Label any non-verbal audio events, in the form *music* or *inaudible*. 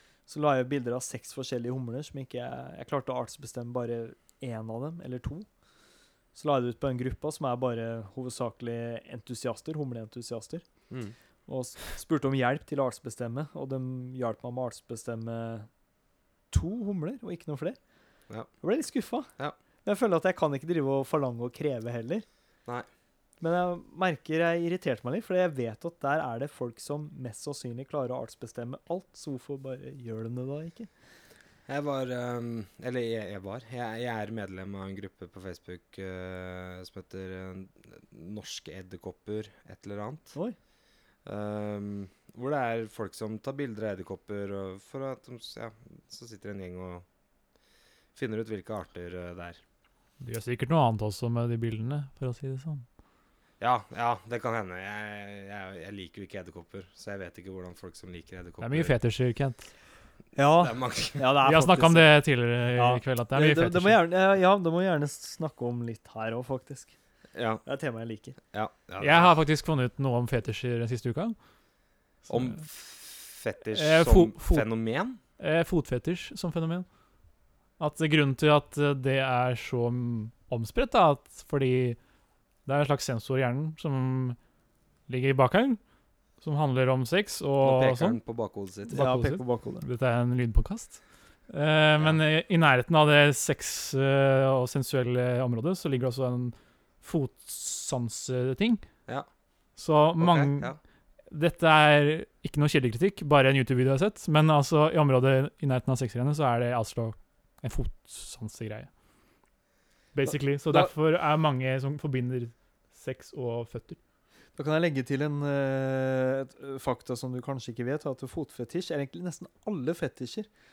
Så la jeg bilder av seks forskjellige humler som ikke jeg, jeg klarte å artsbestemme bare én av dem, eller to. Så la jeg det ut på en gruppa som er bare hovedsakelig entusiaster, humleentusiaster Mm. og s- spurte om hjelp til å artsbestemme, og de hjalp meg med å artsbestemme to humler, og ikke noe flere. Ja. Jeg ble litt skuffa. Ja. Men jeg føler at jeg kan ikke drive og forlange og kreve heller. Nei. Men jeg merker jeg irriterte meg litt, for jeg vet at der er det folk som mest sannsynlig klarer å artsbestemme alt, så hvorfor bare gjør de det da ikke? Jeg var ehm, Eller jeg, jeg var. Jeg, jeg er medlem av en gruppe på Facebook eh, som heter eh, Norske edderkopper et eller annet. Oi. Ehm, hvor det er folk som tar bilder av edderkopper, og for at de, s- ja, så sitter en gjeng og finner ut hvilke arter eh, det er. Du gjør sikkert noe annet også med de bildene, for å si det sånn. Ja, ja, det kan hende. Jeg, jeg, jeg liker jo ikke edderkopper, så jeg vet ikke hvordan folk som liker Det edderkopper er mye fetisjer, Kent. Det Ja, er mange. *laughs* ja det er Vi har snakka om det tidligere i Ja. kveld, at det Det, er det, mye det, må fetisjer. gjerne, ja, det må gjerne snakke om litt her òg, faktisk. Ja, Det er et tema jeg liker. ja, ja. Jeg har faktisk funnet ut noe om fetisjer den siste uka. Så- Om f- fetisj Eh, som fo- fot- fenomen? Eh, fotfetisj som fenomen. At eh, grunnen til at eh, det er så mm, omspredt, da, at fordi det er en slags sensor i hjernen som ligger bak her, som handler om sex Nå og peker sånn. han på bakhodet sitt. Ja, Bakhodet pek sitt. på bakhodet. Dette er en lydpodkast. Eh, Men eh, i nærheten av det sex- eh, og sensuelle området, så ligger det også en fotsanseting. Ja. Så mange Ok, ja. Dette er ikke noe kildekritikk, bare en YouTube-video jeg har sett. Men altså, i området i nærheten av sekserne så er det altså en fotsansegreie. Basically. Så Da- derfor er mange som forbinder sex og føtter. Da kan jeg legge til en eh, et eh, fakta som du kanskje ikke vet, at fotfetisj er egentlig nesten alle fetisjer